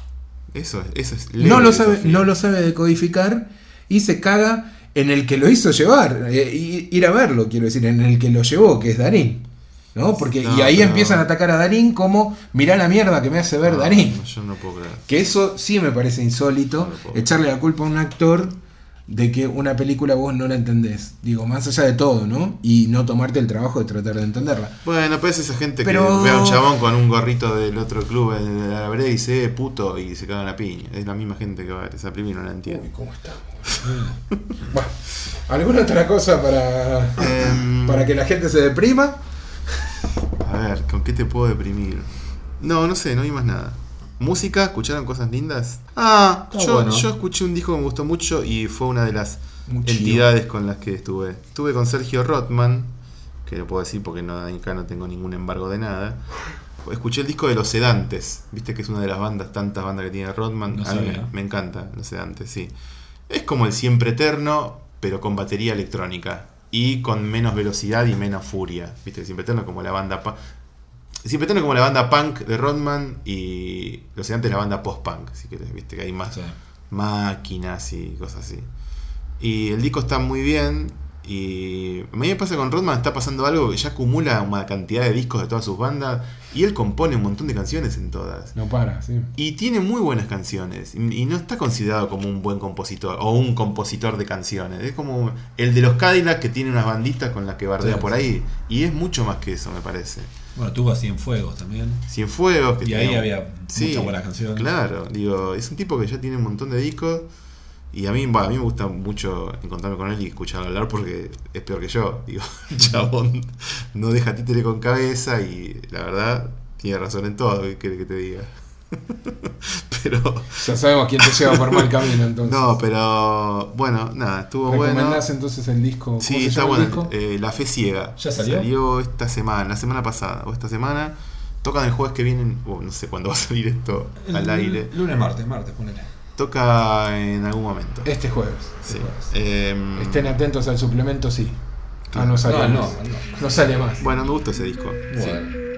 Eso, es- eso es. no, leve lo sabe, desafío. no lo sabe decodificar y se caga en el que lo hizo llevar, eh, i- ir a verlo, quiero decir, en el que lo llevó, que es Darín. ¿no? Porque, No, y ahí pero- empiezan a atacar a Darín como, mirá la mierda que me hace ver No, Darín. no, yo no puedo creer. Que eso sí me parece insólito, No lo puedo. echarle la culpa a un actor de que una película vos no la entendés. Digo, más allá de todo, ¿no? Y no tomarte el trabajo de tratar de entenderla. Bueno, pues esa gente Pero- que ve a un chabón con un gorrito del otro club en la vereda y dice, "Eh, puto, y se caga en la piña. Es la misma gente que va a ver esa película y no la entiende. ¿cómo está? bueno, ¿alguna otra cosa para, Em. para que la gente se deprima? A ver, ¿con qué te puedo deprimir? No, no sé, no vi más nada. ¿Música? ¿Escucharon cosas lindas? Ah, Está yo, bueno. yo escuché un disco que me gustó mucho y fue una de las Muchío. entidades con las que estuve. Estuve con Sergio Rotman, que lo puedo decir porque no, acá no tengo ningún embargo de nada. Escuché el disco de Los Sedantes, viste que es una de las bandas, tantas bandas que tiene Rotman. No A mí sabía. me, me encanta Los Sedantes, sí. Es como el siempre eterno, pero con batería electrónica. Y con menos velocidad y menos furia. Viste, el siempre eterno como la banda... pa- Siempre tengo como la banda punk de Rodman y los sedantes la banda post-punk, si querés, viste que hay más Sí. máquinas y cosas así. Y el disco está muy bien y a mí me pasa con Rodman, está pasando algo que ya acumula una cantidad de discos de todas sus bandas y él compone un montón de canciones en todas. No para, sí. Y tiene muy buenas canciones. Y y no está considerado como un buen compositor o un compositor de canciones. Es como el de los Cadillacs que tiene unas banditas con las que bardea Sí, por sí. ahí. Y es mucho más que eso, me parece. Bueno, tuvo así en fuegos también. Cienfuegos. Que Y ahí tenía- había muchas buenas canciones. Claro, digo, es un tipo que ya tiene un montón de discos. Y a mí, bah, a mí me gusta mucho encontrarme con él y escucharlo hablar porque es peor que yo. Digo, el chabón no deja títere con cabeza y la verdad tiene razón en todo. ¿Qué quiere que te diga? pero, Ya sabemos quién te lleva por mal camino, entonces. no, pero bueno, nada, estuvo bueno. ¿Recomendás entonces el disco? ¿Cómo Sí, se está llama el bueno. disco? eh, La Fe Ciega. ¿Ya salió? esta semana, la semana pasada o esta semana. Tocan el jueves que viene, o no sé cuándo va a salir esto al El aire. Lunes, martes, martes, ponele. Toca en algún momento. Este jueves. Sí. jueves. Em, Estén atentos al suplemento, sí. Ah, No, no sale No, más. no, No, no. sale más. Bueno, me gusta ese disco. Bueno. Sí. Uh,